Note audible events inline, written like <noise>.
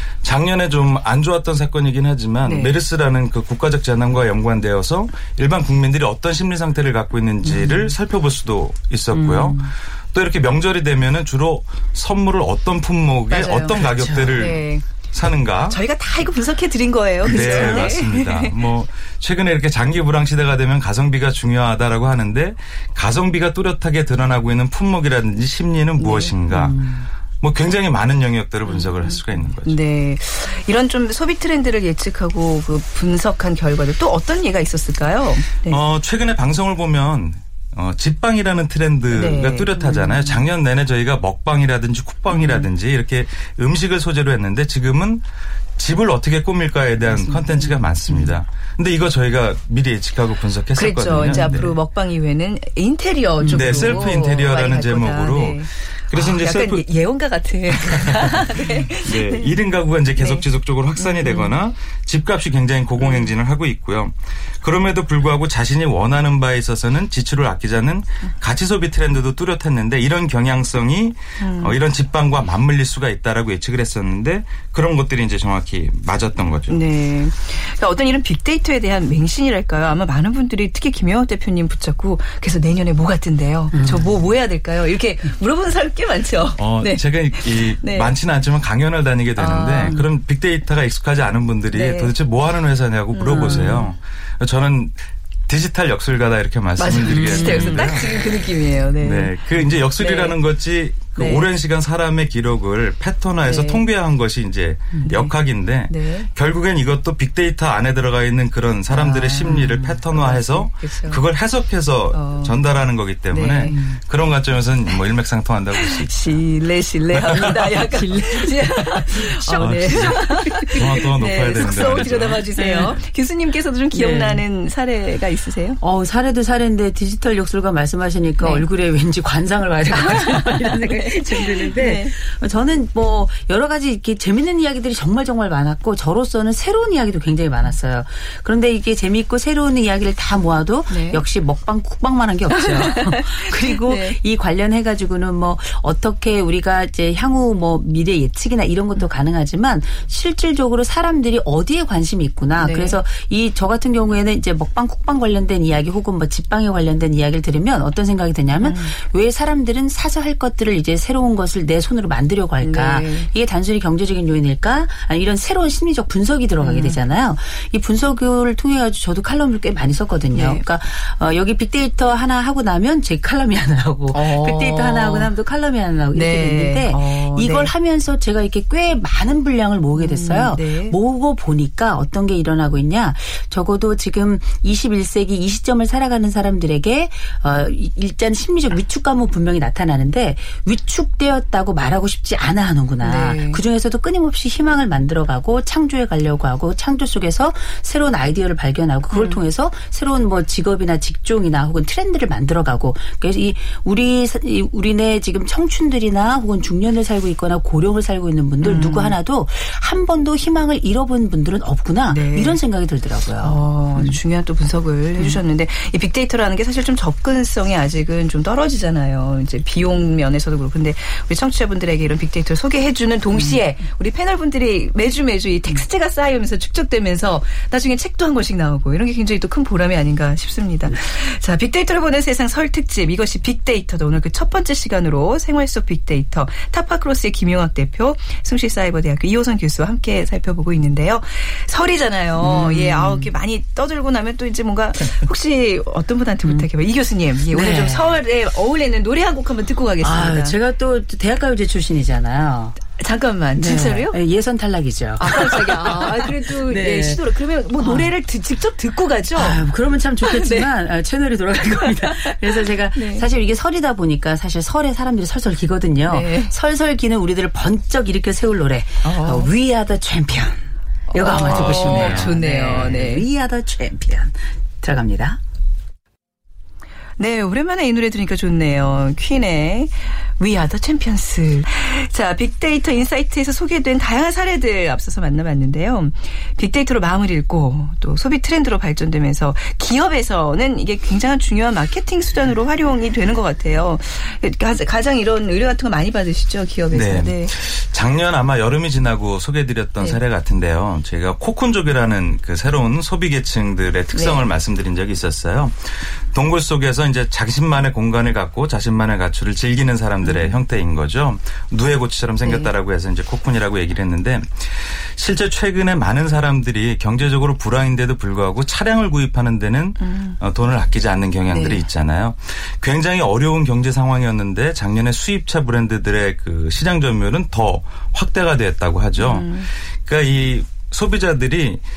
작년에 좀 안 좋았던 사건이긴 하지만 네. 메르스라는 그 국가적 재난과 연관되어서 일반 국민들이 어떤 심리 상태를 갖고 있는지를 음. 살펴볼 수도 있었고요. 또 이렇게 명절이 되면은 주로 선물을 어떤 품목에 맞아요. 어떤 가격대를 네. 사는가. 저희가 다 이거 분석해 드린 거예요. 그죠? 네, 맞습니다. <laughs> 뭐 최근에 이렇게 장기 불황 시대가 되면 가성비가 중요하다라고 하는데 가성비가 뚜렷하게 드러나고 있는 품목이라든지 심리는 무엇인가? 뭐 굉장히 많은 영역들을 분석을 할 수가 있는 거죠. 네. 이런 좀 소비 트렌드를 예측하고 그 분석한 결과들 또 어떤 예가 있었을까요? 네. 어, 최근에 방송을 보면 어, 집방이라는 트렌드가 네. 음. 뚜렷하잖아요. 작년 내내 저희가 먹방이라든지 쿡방이라든지 이렇게 음식을 소재로 했는데 지금은 집을 어떻게 꾸밀까에 대한 컨텐츠가 많습니다. 근데 이거 저희가 미리 예측하고 분석했었거든요. 그랬죠. 이제 네. 앞으로 먹방 이후에는 인테리어 쪽으로 네, 셀프 인테리어라는 갈 제목으로. 네. 그래서 아, 이제 약간 셀프 예- 예언가 같은. <laughs> 네. 네, 1인 가구가 이제 계속 네. 지속적으로 확산이 음. 되거나 집값이 굉장히 고공행진을 하고 있고요. 그럼에도 불구하고 자신이 원하는 바에 있어서는 지출을 아끼자는 가치 소비 트렌드도 뚜렷했는데 이런 경향성이 음. 어, 이런 집방과 맞물릴 수가 있다라고 예측을 했었는데 그런 것들이 이제 정확히 맞았던 거죠. 네. 그러니까 어떤 이런 빅데이터에 대한 맹신이랄까요? 아마 많은 분들이 특히 김영호 대표님 붙잡고 그래서 내년에 뭐 같은데요? 저뭐 뭐 해야 될까요? 이렇게 물어보는 사람 꽤 많죠. 어, <laughs> 네. 제가 이, 이 네. 많지는 않지만 강연을 다니게 되는데 아. 그런 빅데이터가 익숙하지 않은 분들이 네. 음. 도대체 뭐 하는 회사냐고 물어보세요. 저는 디지털 역술가다 이렇게 말씀을 맞아요. 드리겠습니다. 진짜 여기서 딱 지금 그 느낌이에요. 네. 네, 그 이제 역술이라는 것이 그 네. 오랜 시간 사람의 기록을 패턴화해서 네. 통계화한 것이 이제 역학인데 네. 결국엔 이것도 빅데이터 안에 들어가 있는 그런 사람들의 심리를 패턴화해서 아. 그렇죠. 그걸 해석해서 어. 전달하는 거기 때문에 네. 그런 관점에서는 뭐 일맥상통한다고 볼 수 있죠. 신뢰 신뢰합니다. <laughs> 약간 아, 네. 정확도가 높아야 네, 되는데 속속 말이죠. 들여다봐 주세요. 교수님께서도 좀 기억나는 네. 사례가 있으세요? 어, 사례도 사례인데 디지털 욕설과 말씀하시니까 네. 얼굴에 왠지 관상을 봐야 될 것 같아요. 이런 생각이 <laughs> 좀 드는데 저는 뭐 여러 가지 이렇게 재밌는 이야기들이 정말 정말 많았고 저로서는 새로운 이야기도 굉장히 많았어요. 그런데 이게 재밌고 새로운 이야기를 다 모아도 네. 역시 먹방 쿡방만한 게 없죠. <laughs> <laughs> 그리고 네. 이 관련해 가지고는 뭐 어떻게 우리가 이제 향후 뭐 미래 예측이나 이런 것도 가능하지만 실질적으로 사람들이 어디에 관심이 있구나. 네. 그래서 이 저 같은 경우에는 이제 먹방 쿡방 관련된 이야기 혹은 뭐 집방에 관련된 이야기를 들으면 어떤 생각이 드냐면 음. 왜 사람들은 사서 할 것들을 이제 새로운 것을 내 손으로 만들려고 할까? 네. 이게 단순히 경제적인 요인일까? 아니 이런 새로운 심리적 분석이 음. 들어가게 되잖아요. 이 분석을 통해 가지고 저도 칼럼을 꽤 많이 썼거든요. 네. 그러니까 어, 여기 빅데이터 하나 하고 나면 제 칼럼이 하나 나오고 어. 빅데이터 하나 하고 나면 또 칼럼이 하나 나오고 이렇게 네. 됐는데 어, 이걸 네. 하면서 제가 이렇게 꽤 많은 분량을 모으게 됐어요. 음, 네. 모으고 보니까 어떤 게 일어나고 있냐. 적어도 지금 21세기 이 시점을 살아가는 사람들에게 어, 일단 심리적 위축감은 분명히 나타나는데 위 축되었다고 말하고 싶지 않아 하는구나. 네. 그중에서도 끊임없이 희망을 만들어가고 창조해 가려고 하고 창조 속에서 새로운 아이디어를 발견하고 음. 그걸 통해서 새로운 뭐 직업이나 직종이나 혹은 트렌드를 만들어가고 그래서 이 우리 우리네 지금 청춘들이나 혹은 중년을 살고 있거나 고령을 살고 있는 분들 음. 누구 하나도 한 번도 희망을 잃어본 분들은 없구나 네. 이런 생각이 들더라고요. 어, 중요한 또 분석을 해주셨는데 이 빅데이터라는 게 사실 좀 접근성이 아직은 좀 떨어지잖아요. 이제 비용 면에서도 그렇고 근데 우리 청취자분들에게 이런 빅데이터를 소개해주는 동시에 우리 패널분들이 매주 매주 이 텍스트가 쌓이면서 축적되면서 나중에 책도 한 권씩 나오고 이런 게 굉장히 또 큰 보람이 아닌가 싶습니다. 자, 빅데이터를 보는 세상 설 특집 이것이 빅데이터도 오늘 그 첫 번째 시간으로 생활 속 빅데이터 타파크로스의 김용학 대표 숭실사이버대학교 이호선 교수와 함께 살펴보고 있는데요. 설이잖아요. 예, 아우 이렇게 많이 떠들고 나면 또 이제 뭔가 <laughs> 혹시 어떤 분한테 부탁해봐. 이 교수님, 예, 오늘 네. 좀 설에 어울리는 노래 한 곡 한번 듣고 가겠습니다. 아, 제가 또 대학가요제 출신이잖아요. 잠깐만, 진짜로요? 네. 예선 탈락이죠. 아, 깜짝이야. 아, 그래도 <laughs> 네. 예, 시도를 그러면 뭐 노래를 드- 직접 듣고 가죠. 아, 그러면 참 좋겠지만 아, 채널이 돌아갈 겁니다. 그래서 제가 네. 사실 이게 설이다 보니까 사실 설에 사람들이 설설 기거든요. 네. 설설 기는 우리들을 번쩍 일으켜 세울 노래 어, We Are the Champion. 이거 어, 듣고 싶네요. 좋네요. 네. We Are the Champion. 들어갑니다. 네, 오랜만에 이 노래 들으니까 좋네요. 퀸의 We Are the Champions. 자, 빅데이터 인사이트에서 소개된 다양한 사례들 앞서서 만나봤는데요. 빅데이터로 마음을 읽고 또 소비 트렌드로 발전되면서 기업에서는 이게 굉장한 중요한 마케팅 수단으로 활용이 되는 것 같아요. 가- 가장 이런 의뢰 같은 거 많이 받으시죠, 기업에서. 네. 작년 아마 여름이 지나고 소개드렸던 네. 사례 같은데요. 제가 코쿤족이라는 그 새로운 소비 계층들의 특성을 네. 말씀드린 적이 있었어요. 동굴 속에서 이제 자신만의 공간을 갖고 자신만의 가출을 즐기는 음. 사람들의 형태인 거죠. 누에고치처럼 생겼다라고 네. 해서 이제 코쿤이라고 얘기를 했는데 실제 최근에 많은 사람들이 경제적으로 불황인데도 불구하고 차량을 구입하는 데는 어, 돈을 아끼지 않는 경향들이 음. 네. 있잖아요. 굉장히 어려운 경제 상황이었는데 작년에 수입차 브랜드들의 그 시장 점유율은 더 확대가 됐다고 하죠. 음. 그러니까 이 소비자들이